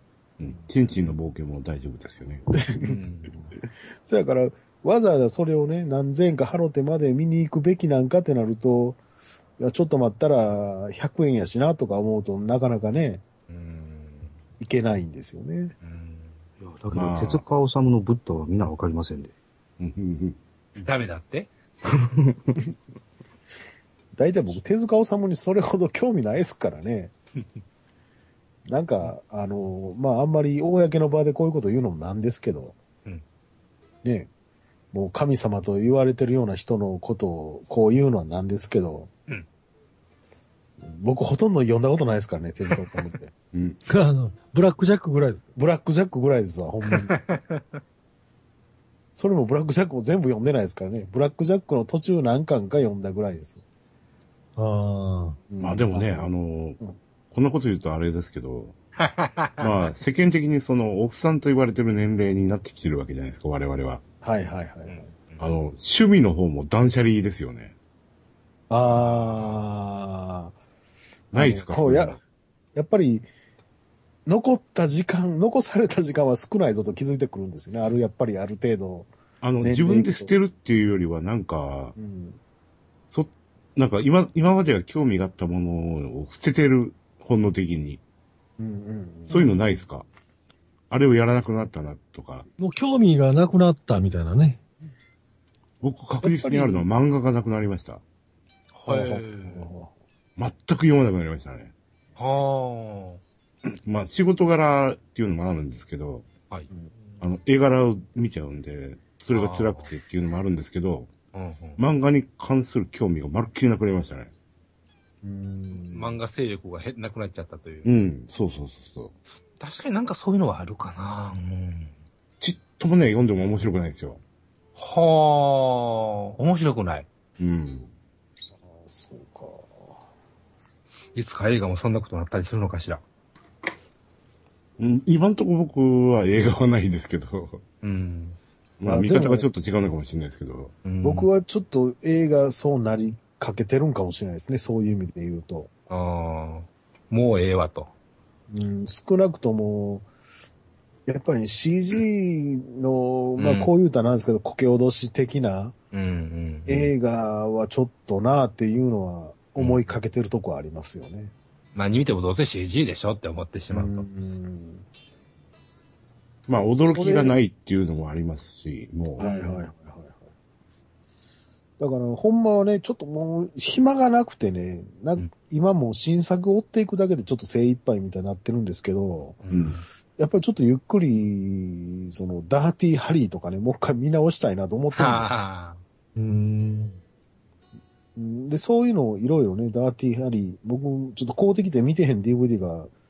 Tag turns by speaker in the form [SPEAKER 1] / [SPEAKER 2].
[SPEAKER 1] うん。チンチンの冒険も大丈夫ですよね。
[SPEAKER 2] うん
[SPEAKER 3] そやから、わざわざそれをね、何千円か払ってまで見に行くべきなんかってなると、いや、ちょっと待ったら100円やしなとか思うとなかなかね、
[SPEAKER 2] うん
[SPEAKER 3] いけないんですよね。
[SPEAKER 2] うん
[SPEAKER 4] いや、だけ
[SPEAKER 1] まあ
[SPEAKER 4] ど、手塚治虫のブッダは皆わかりませんで。
[SPEAKER 1] うんうん
[SPEAKER 2] ダメだって
[SPEAKER 3] 大体僕、手塚治虫にそれほど興味ないですから ね。なんか、あの、まあ、あんまり公の場でこういうこと言うのもなんですけど、
[SPEAKER 2] うん
[SPEAKER 3] ね、もう神様と言われてるような人のことをこう言うのはなんですけど、
[SPEAKER 2] うん
[SPEAKER 3] 僕ほとんど読んだことないですからね、手塚治虫って。
[SPEAKER 1] うんうん。
[SPEAKER 5] あの、ブラックジャックぐらいです。
[SPEAKER 3] ブラックジャックぐらいですわ、ほん まに。それもブラックジャックも全部読んでないですからね。ブラックジャックの途中何巻か読んだぐらいです。
[SPEAKER 5] あ
[SPEAKER 3] うん
[SPEAKER 1] まあでもね、あ、の
[SPEAKER 3] うん、
[SPEAKER 1] こんなこと言うとあれですけど、まあ世間的にその、おっさんと言われてる年齢になってきてるわけじゃないですか、我々は。
[SPEAKER 3] はいはいはい。
[SPEAKER 1] あの、趣味の方も断捨離ですよね。
[SPEAKER 3] あー。
[SPEAKER 1] ないですか
[SPEAKER 3] そう
[SPEAKER 1] れ
[SPEAKER 3] や、やっぱり、残った時間、 残された時間は少ないぞと気づいてくるんですよね。ある、やっぱりある程度。
[SPEAKER 1] あの、
[SPEAKER 3] ね
[SPEAKER 1] 自分で捨てるっていうよりは、なんか、
[SPEAKER 3] うん。
[SPEAKER 1] そ、なんか今、今までは興味があったものを捨ててる、本能的に。
[SPEAKER 3] うんうん、
[SPEAKER 1] そういううのないですかあれをやらなくなったな、とか。
[SPEAKER 5] あ。もう興味がなくなったみたいなね。
[SPEAKER 1] 僕確実にあるのは漫画がなくなりました。
[SPEAKER 2] は
[SPEAKER 3] はい
[SPEAKER 2] い。
[SPEAKER 1] 全く読まなくなりましたね。
[SPEAKER 2] は
[SPEAKER 1] まあ仕事柄っていうのもあるんですけど、
[SPEAKER 2] あ。はい。
[SPEAKER 1] あの、絵柄を見ちゃうんで、それが辛くてっていうのもあるんですけど、
[SPEAKER 2] うんうん
[SPEAKER 1] 漫画に関する興味がまるっきりなくなりましたね。
[SPEAKER 3] うん。
[SPEAKER 2] 漫画勢力が減なくなっちゃったという。
[SPEAKER 1] うん、そうそうそうそう。
[SPEAKER 2] 確かになんかそういうのはあるかな。うん
[SPEAKER 1] ちっともね、読んでも面白くないですよ。
[SPEAKER 2] はあ、面白くない。
[SPEAKER 1] うん。
[SPEAKER 3] そうか。
[SPEAKER 2] いつか映画もそんなことになったりするのかしら。
[SPEAKER 1] うん今んとこ僕は映画はないですけど、
[SPEAKER 2] うん。
[SPEAKER 1] まあ
[SPEAKER 3] あ
[SPEAKER 1] 見方がちょっと違うのかもしれないですけど、
[SPEAKER 3] 僕
[SPEAKER 2] は、
[SPEAKER 3] はちょっと映画そうなりかけてるんかもしれないですね。そういう意味で言うと。
[SPEAKER 2] あーもうええわと。
[SPEAKER 3] うん、少なくとも、やっぱり CG の、
[SPEAKER 2] う
[SPEAKER 3] ま
[SPEAKER 2] ん
[SPEAKER 3] あこういう歌なんですけど、こけ脅し的な
[SPEAKER 2] うんうん。
[SPEAKER 3] 映画はちょっとなっていうのは思いかけてるとこありますよね。
[SPEAKER 2] 何見てもどうせ CG でしょって思ってし
[SPEAKER 3] う
[SPEAKER 2] まうと。
[SPEAKER 3] ん。
[SPEAKER 1] まあ驚きがないっていうのもありますし、も
[SPEAKER 3] は
[SPEAKER 1] う、
[SPEAKER 3] いはいはい はい。だから、ほんまはね、ちょっともう、暇がなくてね、な
[SPEAKER 2] うん
[SPEAKER 3] 今もう新作を追っていくだけでちょっと精一杯みたいになってるんですけど、
[SPEAKER 1] うん。
[SPEAKER 3] やっぱりちょっとゆっくり、その、ダーティーハリーとかね、もう一回見直したいなと思ってるんですよ
[SPEAKER 2] はあ。
[SPEAKER 5] うん。
[SPEAKER 3] うんで、そういうのをいろいろね、ダーティーハリー、僕、ちょっと公的で見てへん DVD が、